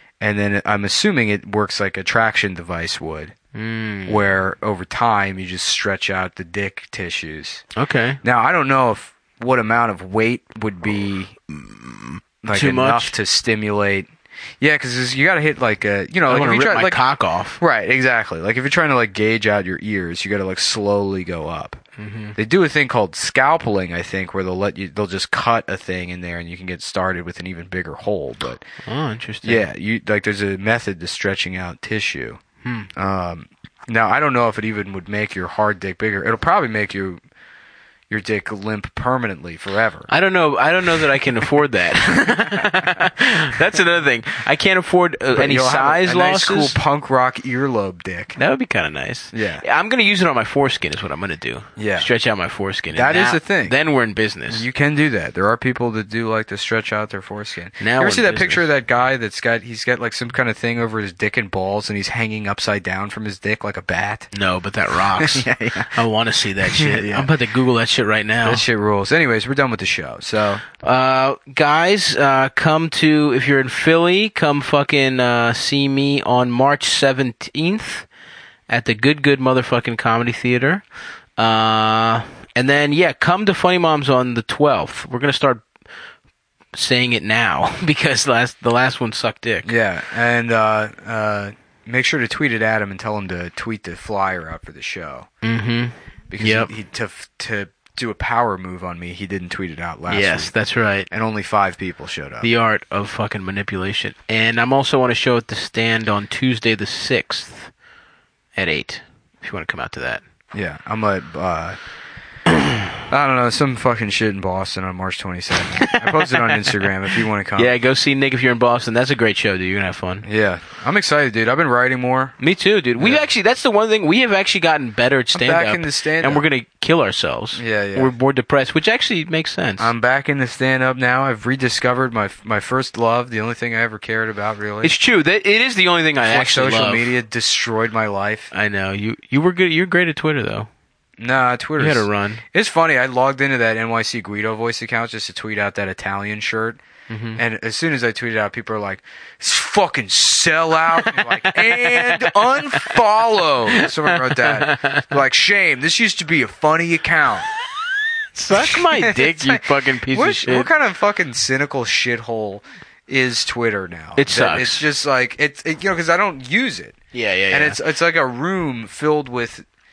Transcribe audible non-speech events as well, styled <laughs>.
and then I'm assuming it works like a traction device would, Mm, where over time you just stretch out the dick tissues. okay. Now I don't know if what amount of weight would be like Mm. Too enough much? to stimulate. Yeah, because you got to hit like a you know I like want if you to rip try my like cock off. right exactly like if you're trying to like gauge out your ears, you got to like slowly go up. Mm-hmm. They do a thing called scalpeling, I think, where they'll let you they'll just cut a thing in there and you can get started with an even bigger hole. But Oh, interesting. yeah, you like there's a method to stretching out tissue. Hmm. Um, now I don't know if it even would make your hard dick bigger. It'll probably make you your dick limp permanently forever. I don't know. I don't know that I can <laughs> afford that. That's another thing. I can't afford uh, But any you'll have size a, a losses. Nice cool punk rock earlobe dick. that would be kind of nice. Yeah. I'm gonna use it on my foreskin. Is what I'm gonna do. Yeah. Stretch out my foreskin. That That is is the thing. Then we're in business. You can do that. There are people that do like to stretch out their foreskin. Now you ever we're see in that picture business. of that guy that's got he's got like some kind of thing over his dick and balls and he's hanging upside down from his dick like a bat? no, but that <laughs> rocks. Yeah, yeah. I want to see <laughs> that shit. yeah. I'm about to Google that shit right now. That shit rules. Anyways, we're done with the show. So Uh, guys, uh, come to if you're in Philly, come fucking uh, see me on March seventeenth at the Good Good Motherfucking Comedy Theater. Uh, and then yeah, come to Funny Moms on the twelfth. We're gonna start saying it now <laughs> because last the last one sucked dick. yeah, and uh, uh, make sure to tweet at Adam and tell him to tweet the flyer out for the show Mm-hmm. because Yep. he, he to to do a power move on me. He didn't tweet it out last Yes, week, that's right. and only five people showed up. The art of fucking manipulation. And I'm also on a show at the stand on Tuesday the sixth at eight. If you want to come out to that. Yeah, I'm a. Uh, <clears throat> I don't know some fucking shit in Boston on March 22nd. I posted on Instagram if you want to come. Yeah, go see Nick if you're in Boston. That's a great show, dude. You're gonna have fun. yeah. I'm excited, dude. I've been writing more. Me too, dude. We Yeah. actually that's the one thing we have actually gotten better at stand back up. into stand-up. and we're gonna kill ourselves. Yeah, yeah. We're more depressed, which actually makes sense. I'm back in the stand up now. I've rediscovered my my first love, the only thing I ever cared about really. it's true. That it is the only thing I Before actually social love. media destroyed my life. I know you. You were good. You're great at Twitter though. Nah, Twitter. You had a run. It's funny. I logged into that NYC Guido voice account just to tweet out that Italian shirt. Mm-hmm. And as soon as I tweeted out, people are like, "S- "Fucking sell out!" And, like, <laughs> and unfollow. Someone wrote <laughs> that. Like, shame. This used to be a funny account. Suck my dick, <laughs> It's you like, fucking piece what, of shit. What kind of fucking cynical shithole is Twitter now? It That sucks. It's just like it's it, you know because I don't use it yeah, yeah, yeah. and it's it's like a room filled with